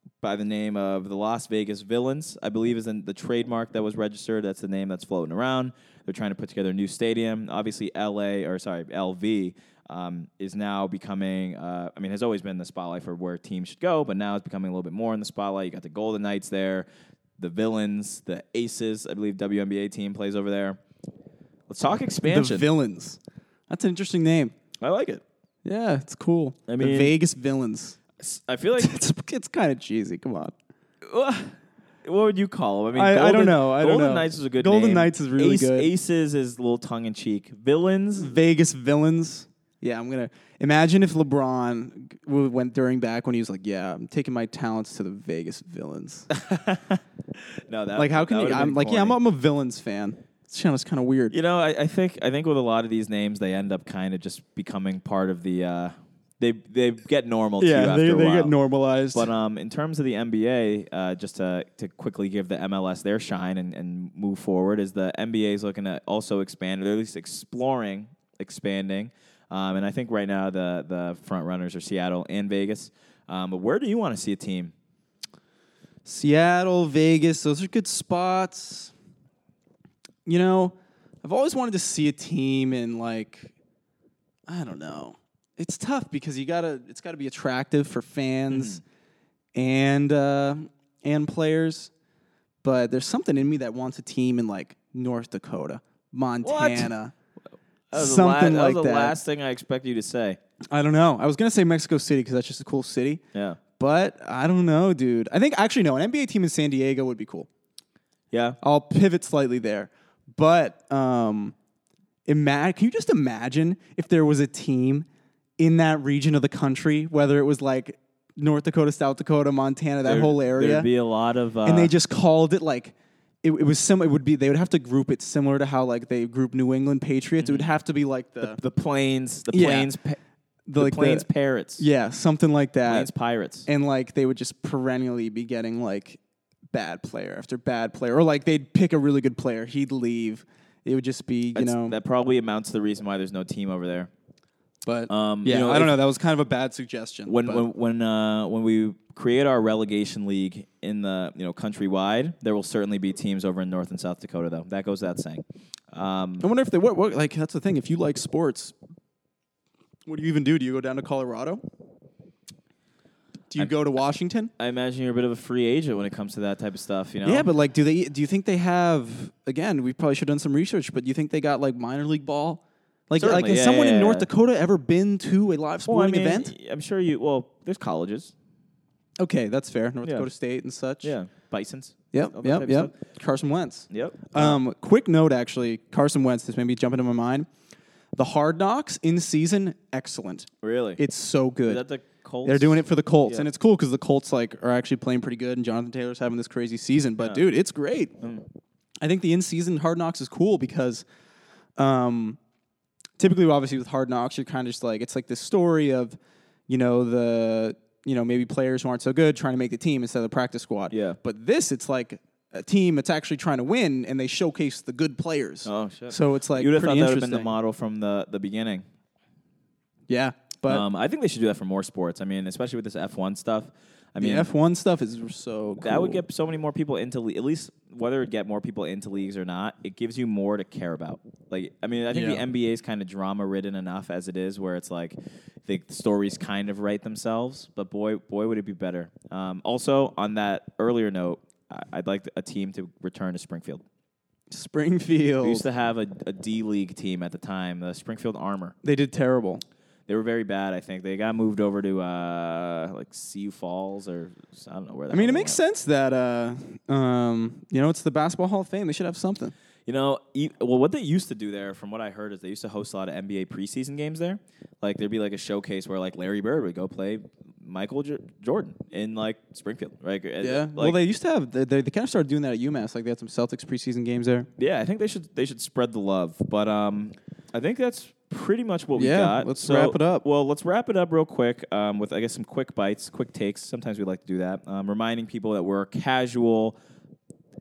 by the name of the Las Vegas Villains. I believe is in the trademark that was registered. That's the name that's floating around. They're trying to put together a new stadium. Obviously, LA or sorry, LV um, is now becoming. Uh, I mean, has always been the spotlight for where teams should go, but now it's becoming a little bit more in the spotlight. You got the Golden Knights there, the Villains, the Aces. I believe WNBA team plays over there. Let's talk expansion. The villains. That's an interesting name. I like it. Yeah, it's cool. I mean- the Vegas villains. S- I feel like It's, it's kind of cheesy. Come on. what would you call them? I mean, I- I Golden, don't know. I don't Golden know. Knights is a good. Golden name. Knights is really Ace- good. Mm. Aces is a little tongue in cheek. Villains. Vegas villains. Yeah, I'm gonna imagine if LeBron g- w- went during back when he was like, "Yeah, I'm taking my talents to the Vegas villains." No, that like, how can that you? would've I'm been like, yeah, I'm, I'm corny. a villains fan. It sounds kind of weird. You know, I, I think I think with a lot of these names, they end up kind of just becoming part of the. Uh, they they get normal. to you after a while. normalized. But um, in terms of the NBA, uh, just to, to quickly give the MLS their shine and, and move forward, is the NBA is looking to also expand, or at least exploring expanding. Um, and I think right now the the front runners are Seattle and Vegas. Um, but where do you want to see a team? Seattle, Vegas, those are good spots. You know, I've always wanted to see a team in like I don't know. It's tough because you gotta it's gotta be attractive for fans and uh and players. But there's something in me that wants a team in like North Dakota, Montana. That was Something the la- like that was that. the last thing I expect you to say. I don't know. I was gonna say Mexico City because that's just a cool city. Yeah, But I don't know, dude. I think actually no, an NBA team in San Diego would be cool. yeah. I'll pivot slightly there. But um, ima- can you just imagine if there was a team in that region of the country, whether it was like North Dakota, South Dakota, Montana, that There- whole area, There'd be a lot of. Uh, and they just called it like it, it was similar. It would be they would have to group it similar to how like they group New England Patriots. It would have to be like the, Mm-hmm. the planes, the Yeah. planes, pa- the, the like the- planes parrots, yeah, something like that. planes pirates. and like they would just perennially be getting like bad player after bad player, or like they'd pick a really good player, he'd leave. It would just be you That's- know, that probably amounts to the reason why there's no team over there. but um, yeah, you know, I don't if- know. That was kind of a bad suggestion. when but- when when, uh, when we create our relegation league in the you know countrywide, there will certainly be teams over in North and South Dakota though. That goes without saying. Um, I wonder if they what, what like that's the thing. If you like sports, what do you even do? Do you go down to Colorado? Do you go to Washington? I imagine you're a bit of a free agent when it comes to that type of stuff. You know. Yeah, but like, do they? Do you think they have? Again, we probably should have done some research, but do you think they got like minor league ball? Like, like Certainly, has yeah, someone yeah, in North yeah. Dakota ever been to a live well, I sporting mean, event? I'm sure you. Well, there's colleges. Okay, that's fair. North Yeah. Dakota State and such. Yeah, Bison's. Yep. all that Yep. type of Yep. stuff. Carson Wentz. Yep. Um, quick note, actually, Carson Wentz. This maybe jumping into my mind. The Hard Knocks in season, excellent. Really. It's so Is good. that the Colts? They're doing it for the Colts, Yeah. and it's cool because the Colts like are actually playing pretty good, and Jonathan Taylor's having this crazy season. But dude, it's great. I think the in-season Hard Knocks is cool because, um, typically, obviously with Hard Knocks, you're kind of just like it's like this story of, you know, the you know maybe players who aren't so good trying to make the team instead of the practice squad. Yeah. But this, it's like a team that's actually trying to win, and they showcase the good players. Oh shit. So it's like you would have thought pretty that would have interesting. been the model from the the beginning. yeah, but um, I think they should do that for more sports. I mean, especially with this F1 stuff. I mean, the F1 stuff is so cool. That would get so many more people into le- at least whether it get more people into leagues or not. It gives you more to care about. Like I mean, I think Yeah. the NBA is kind of drama ridden enough as it is, where it's like the stories kind of write themselves. But boy, boy, would it be better. Um, also, on that earlier note, I- I'd like a team to return to Springfield. Springfield. We used to have a, a D League team at the time, the Springfield Armor. They did terrible. They were very bad, I think. They got moved over to uh, like Sioux Falls or I don't know where. I mean, it makes sense that uh, um, you know it's the Basketball Hall of Fame. They should have something. You know, e- well, what they used to do there, from what I heard, is they used to host a lot of NBA preseason games there. Like there'd be like a showcase where like Larry Bird would go play Michael J- Jordan in like Springfield, right? Yeah. well, they used to have. They, they, they kind of started doing that at UMass. Like they had some Celtics preseason games there. yeah, I think they should they should spread the love. But um, I think that's pretty much what we Yeah, got. let's So- wrap it up. Well, let's wrap it up real quick um, with, I guess, some quick bites, quick takes. Sometimes we like to do that. Um, reminding people that we're a casual